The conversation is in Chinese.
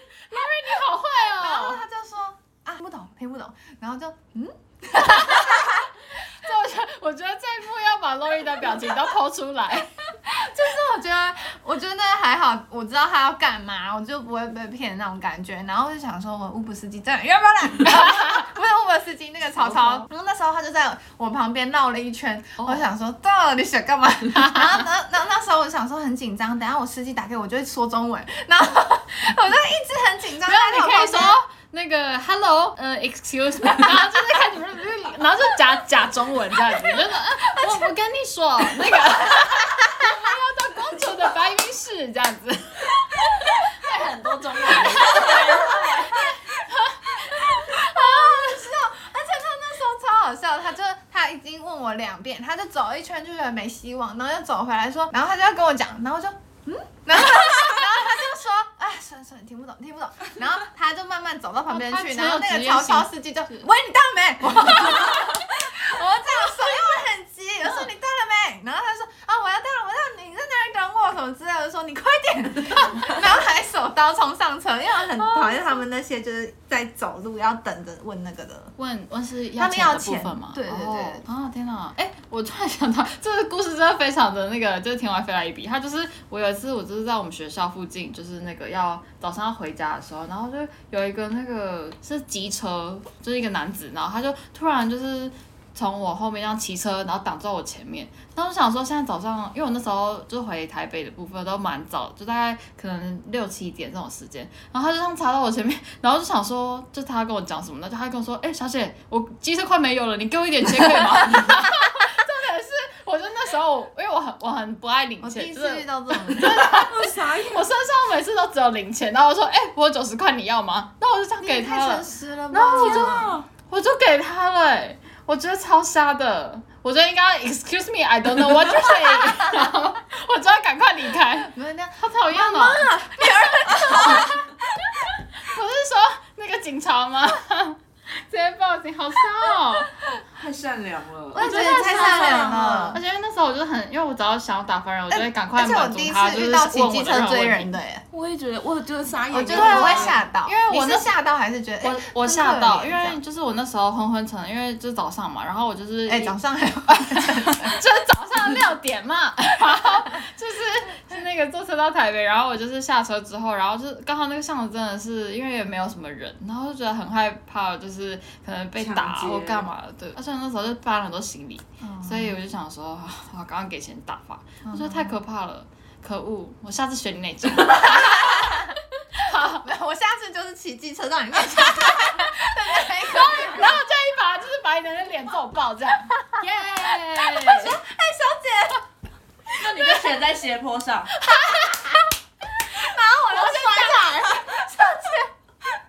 然后坏哦！他就说啊不懂听不懂，然后就嗯，这我觉得我觉得这一幕要把 Lori 的表情都抛出来。就是我觉得，我觉得还好，我知道他要干嘛，我就不会被骗那种感觉。然后我就想说，我 Uber 司机真的要 不要来？不是 Uber 司机，那个曹操。然后那时候他就在我旁边绕了一圈，我就想说到底想干嘛？ 然后那那那时候我就想说很紧张，等一下我司机打给我就会说中文，然后 我就一直很紧张。 没有，他你在我可以旁边说那个 hello，呃，excuse me，然 后就是看你们，然后就假假中文这样子，就是、呃、我我跟你说，那 个我们要到公主的白云室这样子，会很多中文。而且他那时候超好笑，他就他已经问我两遍，他就走一圈就觉得没希望，然后又走回来说，然后他就要跟我讲，然后我就嗯，然后然后他就说，哎，算了算了，听不懂听不懂，然后他就慢慢走到旁边哦他去，只有然后那职个业曹操性司机就喂你到没？我我这样说，因为我很急，我说你到了没？然后他就说啊我要到了，我要你在哪里等我什么之类的，我说你快点，然后还手刀冲上车，因为我很讨厌他们那些就是在走路要等着问那个的。问问是他要们钱要的部钱分吗？对对对哦啊天哪！哎、我突然想到， 这个故事真的非常的那个， 就是天外飞来一笔。他就是我有一次，我就是在我们学校附近，就是那个要早上要回家的时候，然后就有一个那个是机车，就是一个男子，然后他就突然就是。从我后面这样骑车，然后挡在我前面。然后我想说，现在早上，因为我那时候就回台北的部分都蛮早，就大概可能六七点这种时间。然后他就这样插到我前面，然后就想说，就他跟我讲什么呢？就他跟我说，哎、小姐，我机车快没有了，你给我一点钱可以吗？ 重点是，我就那时候，因为我很我很不爱零我哦第钱，一就是次遇到这种 人，啥我身上每次都只有零钱，然后我说，哎、我有九十块，你要吗？那我就这样给你他太诚了，实了吧？然后我就天啊我就给他了、哎我觉得超瞎的。我觉得应该要 excuse me，I don't know what you're saying，然 后我就要赶快离开。没有那好讨厌哦！我是说那个警察吗？直接报警，好骚哦！太善良了。我也觉得你太善良而了。且那时候我就很，因为我只要想要打发人，我就会赶快而且我满足第一他，次就是遇问到我骑机的任车何追问人题的。耶，我也觉得，我就是傻眼。我觉得对啊我会吓到，因为我你那是吓到还是觉得我我真吓可到，怜因这为样就是我那时候昏昏沉，因为就是早上嘛，然后我就是哎早上还有 就是早上六点嘛， 然后就是是那个坐车到台北，然后我就是下车之后，然后就是刚好那个巷子真的是因为也没有什么人，然后就觉得很害怕，就是可能被打抢劫或干嘛的，对。而且那时候就搬了很多行李，嗯所以我就想说，啊，我刚刚给钱打发，我觉得太可怕了，可恶！我下次选你那 种。没有我下次就是骑机车到你面 前，对对对然后就一把就是把你的那脸揍爆 这样，耶！那你就选在斜坡上，